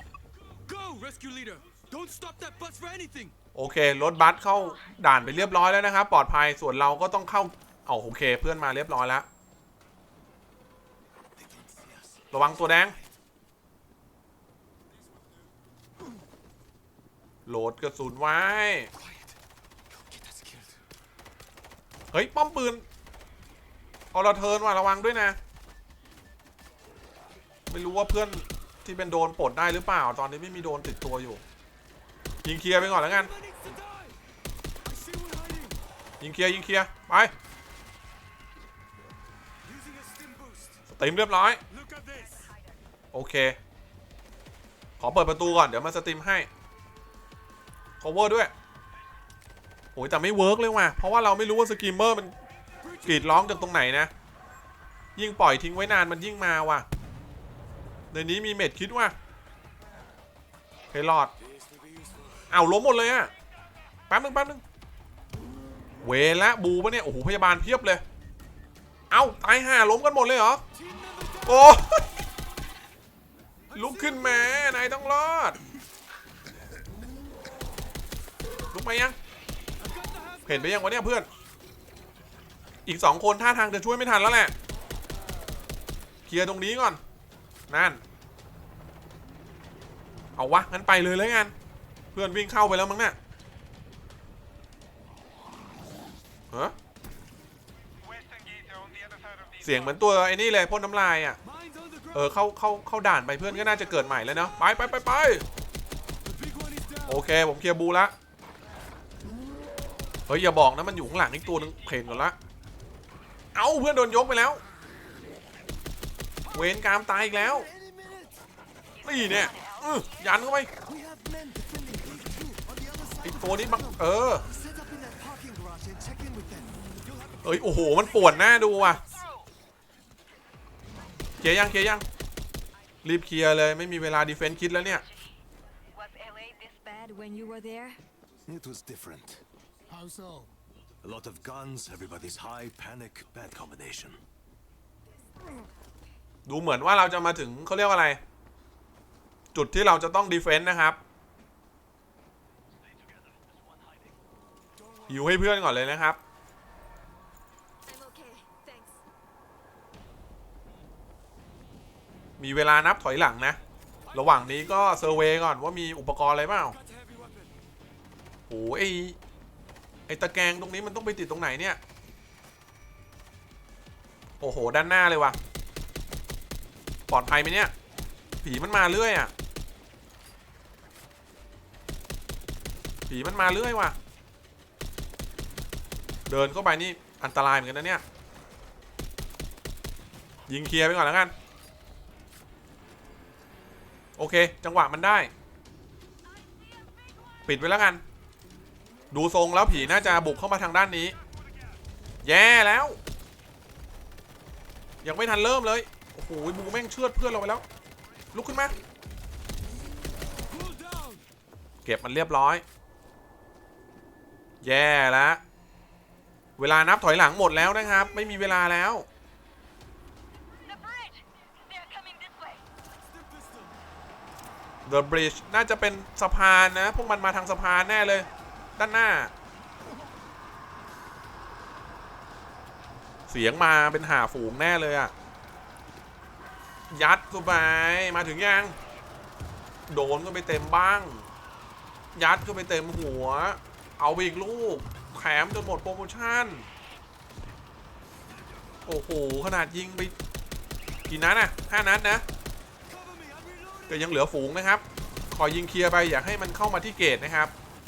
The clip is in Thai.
Go, rescue leader. Don't stop that bus for anything. โอเครถบัสเข้าด่านไปเรียบร้อยแล้วนะครับ ปลอดภัยส่วนเราก็ต้องเข้า เอาโอเค เพื่อนมาเรียบร้อยแล้ว ระวังตัวแดง โหลดกระสุนไว้ เฮ้ย ป้อมปืนพอเราเทิร์นว่ะระวังด้วยนะ ไม่รู้ว่าเพื่อนที่เป็นโดนปลดได้หรือเปล่า ตอนนี้ไม่มีโดนติดตัวอยู่ ยิงเคลียร์ไปก่อนแล้วกัน ยิงเคลียร์ยิงเคลียร์ไป สตรีมเรียบร้อย โอเค ขอเปิดประตูก่อน เดี๋ยวมาสตรีมให้ cover ด้วย โอ้ยแต่ไม่เวิร์กเลยว่ะ เพราะว่าเราไม่รู้ว่าสกรีมเมอร์มันกรีดร้องจากตรงไหนนะ ยิ่งปล่อยทิ้งไว้นานมันยิ่งมาว่ะ ในนี้มีเม็ดคิดว่าเพลอดเอาล้มหมดเลยอะแป๊บนึงแป๊บนึงเวละบูปะเนี่ย โอ้โหพยาบาลเพียบเลย เอาตายห่าล้มกันหมดเลยเหรอ โอ้ลุกขึ้นมานายต้องรอด ลุกไหมยัง เห็นไปยังวะเนี่ยเพื่อน อีกสองคนท่าทางจะช่วยไม่ทันแล้วแหละ เคลียร์ตรงนี้ก่อน นั่น เอาวะ งั้นไปเลยเลยกัน เพื่อนวิ่งเข้าไปแล้วมั้งเนี่ยฮะ เสียงเหมือนตัวไอ้นี่เลยพ่นน้ำลายอะ เออเข้าเข้าเข้าด่านไปเพื่อนก็น่าจะเกิดใหม่แล้วเนาะไปไปไปไปโอเคผมเคลียร์บูละเฮ้ยอย่าบอกนะมันอยู่ข้างหลังอีกตัวนึงเพนก่อนละ เอ้าเพื่อนโดนยกไปแล้ว เวนกรามตายอีกแล้วนี่เนี่ยออยันเข้าไปไอ้ตัวนี้บังเออเอ้ยโอ้โหมันปวดหน้าดูว่ะ เคลียร์ยังเคลียร์ยัง รีบเคลียร์เลยไม่มีเวลาดีเฟนต์คิดแล้วเนี่ย Was LA this Bad when you were there? It was different. How so? A lot of guns, everybody's high, panic, bad combination. ดูเหมือนว่าเราจะมาถึงเขาเรียกว่าอะไร จุดที่เราจะต้องดีเฟนต์นะครับอยู่ให้เพื่อนก่อนเลยนะครับ มีเวลานับถอยหลังนะ ระหว่างนี้ก็เซอร์เวยก่อนว่ามีอุปกรณ์อะไรเปล่า Got a heavy weapon. โอ้ไอไอตะแกรงตรงนี้มันต้องไปติดตรงไหนเนี่ย โอ้โห ด้านหน้าเลยว่ะ ปลอดภัยไหมเนี่ย ผีมันมาเรื่อยอะ ผีมันมาเรื่อยว่ะ เดินเข้าไปนี่อันตรายเหมือนกันนะเนี่ย ยิงเคลียร์ไปก่อนแล้วกัน โอเค จังหวะมันได้ ปิดไว้แล้วกัน ดูทรงแล้วผีน่าจะบุกเข้ามาทางด้านนี้ แย่แล้ว ยังไม่ทันเริ่มเลย โอ้โหบูแม่งเชือดเพื่อนเราไปแล้ว ลุกขึ้นมาเก็บมันเรียบร้อย แย่แล้ว เวลานับถอยหลังหมดแล้วนะครับ ไม่มีเวลาแล้ว The Bridge น่าจะเป็นสะพานนะ พวกมันมาทางสะพานแน่เลย ด้านหน้า เสียงมาเป็นห่าฝูงแน่เลยอะยัดเข้าไปมาถึงยัง โดนก็ไปเต็มบ้าง ยัดก็ไปเต็มหัว เอาไปอีกลูก แถมจนหมดโปรโมชั่น โอ้โห ขนาดยิงไป กี่นัดนะห้านัดนะ ก็ยังเหลือฝูงนะครับ ขอยิงเคลียร์ไปอยากให้มันเข้ามาที่เกตนะครับ